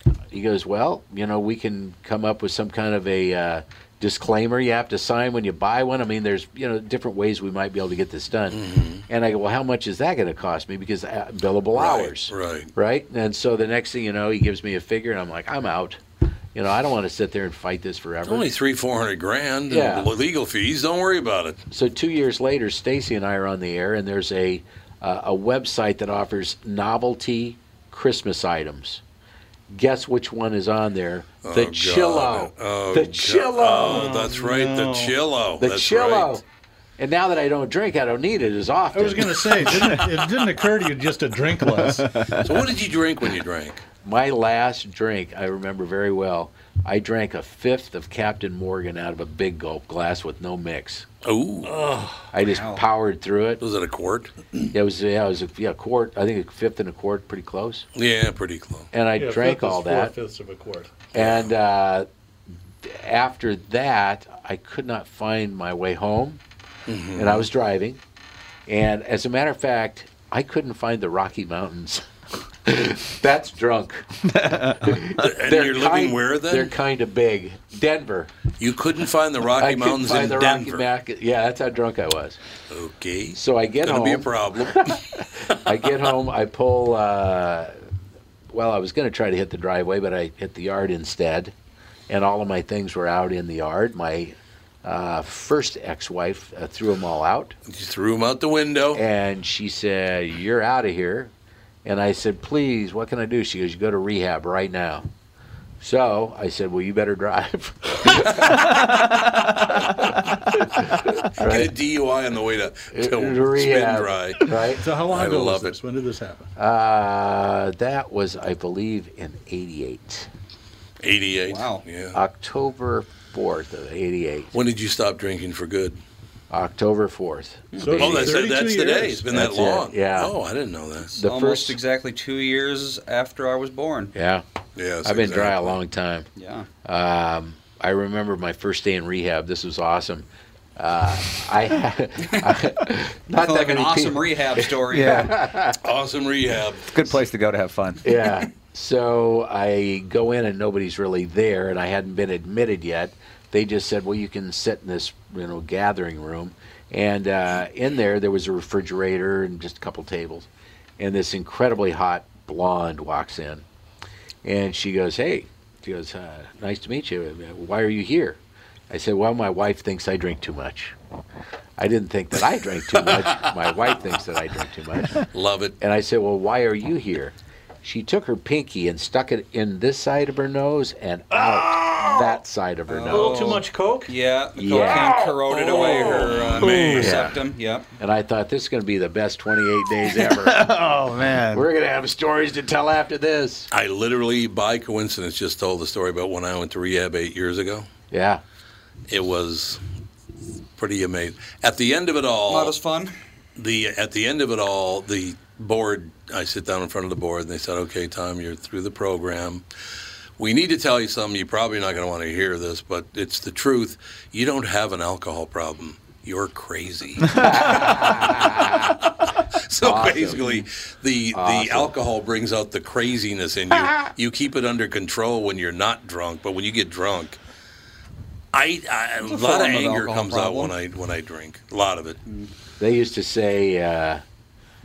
"He goes, well, you know, we can come up with some kind of a." Uh, disclaimer you have to sign when you buy one i mean there's you know different ways we might be able to get this done and i go well how much is that going to cost me because uh, billable Mm-hmm. Right, hours Right. right? And so the next thing you know, he gives me a figure, and I'm like, I'm out. You know, I don't want to sit there and fight this forever. Only three, four hundred grand. in Yeah. Legal fees. Don't worry about it. so two years later, Stacy and I are on the air, and there's a uh, a website that offers novelty Christmas items. Guess which one is on there? The Oh, God. Chillo. Oh, the God. Chillo. Oh, that's right. The Chillo. the that's Chillo. Right. And now that I don't drink, I don't need it as often. I was going to say, didn't, it didn't occur to you just to drink less. So, what did you drink when you drank? My last drink, I remember very well. I drank a fifth of Captain Morgan out of a big gulp glass with no mix. Ooh. I just powered through it. Was it a quart? Yeah, it was yeah, it was a yeah, quart. I think a fifth and a quart, pretty close. Yeah, pretty close. And I drank all that. Four fifths of a quart. And uh, after that, I could not find my way home, and I was driving. And as a matter of fact, I couldn't find the Rocky Mountains. That's drunk. And you're living Uh, kind, where then? They're kind of big. Denver. You couldn't find the I Rocky couldn't Mountains find in the Rocky Denver. Mac- yeah, that's how drunk I was. okay. So I get Gonna be a home. problem. I get home. I pull. Uh, well, I was going to try to hit the driveway, but I hit the yard instead, and all of my things were out in the yard. My uh, first ex-wife uh, threw them all out, you threw him out the window. and she said, "You're out of here." And I said, "Please, what can I do?" She goes, "You go to rehab right now." So I said, "Well, you better drive." Get a DUI on the way to, to spin rehab, dry. right? So how long I ago was love it. this? When did this happen? Uh, that was, I believe, in '88. 88. Wow. Yeah. October 4th of 88. When did you stop drinking for good? October 4th. So Oh, that's, 32 that's today. years. It's been That's that it, long. yeah. Oh, I didn't know that. The Almost first, exactly two years after I was born. yeah, Yes. I've been dry a exactly. long time. Yeah. Um, I remember my first day in rehab. This was awesome. Uh, I, I I not feel that like an many awesome people- rehab story. Yeah, Awesome rehab. it's a good place to go to have fun. yeah. So I go in and nobody's really there, and I hadn't been admitted yet. They just said, "Well, you can sit in this, you know, gathering room." And uh, in there, there was a refrigerator and just a couple tables. And this incredibly hot blonde walks in, and she goes, "Hey," she goes, uh, "Nice to meet you. Uh, Why are you here?" I said, "Well, my wife thinks I drink too much." I didn't think that I drank too much. My wife thinks that I drink too much. Love it. And I said, Well, why are you here? She took her pinky and stuck it in this side of her nose and out that side of her Oh. nose. too much coke? Yeah. The Yeah. cocaine corroded away her uh, man. septum. Yep. And I thought, This is going to be the best 28 days ever. Oh man, We're going to have stories to tell after this. I literally, by coincidence, just told the story about when I went to rehab eight years ago. Yeah. It was pretty amazing. At the end of it all, Not as fun. the at the end of it all, the board. I sit down in front of the board, and they said, "Okay, Tom, you're through the program. We need to tell you something. You're probably not going to want to hear this, but it's the truth. You don't have an alcohol problem. You're crazy." so Awesome. basically, the Awesome. the alcohol brings out the craziness in you. you keep it under control when you're not drunk, but when you get drunk. I, I, a It's lot a of form of anger alcohol comes out problem. when I when I drink. A lot of it. They used to say uh,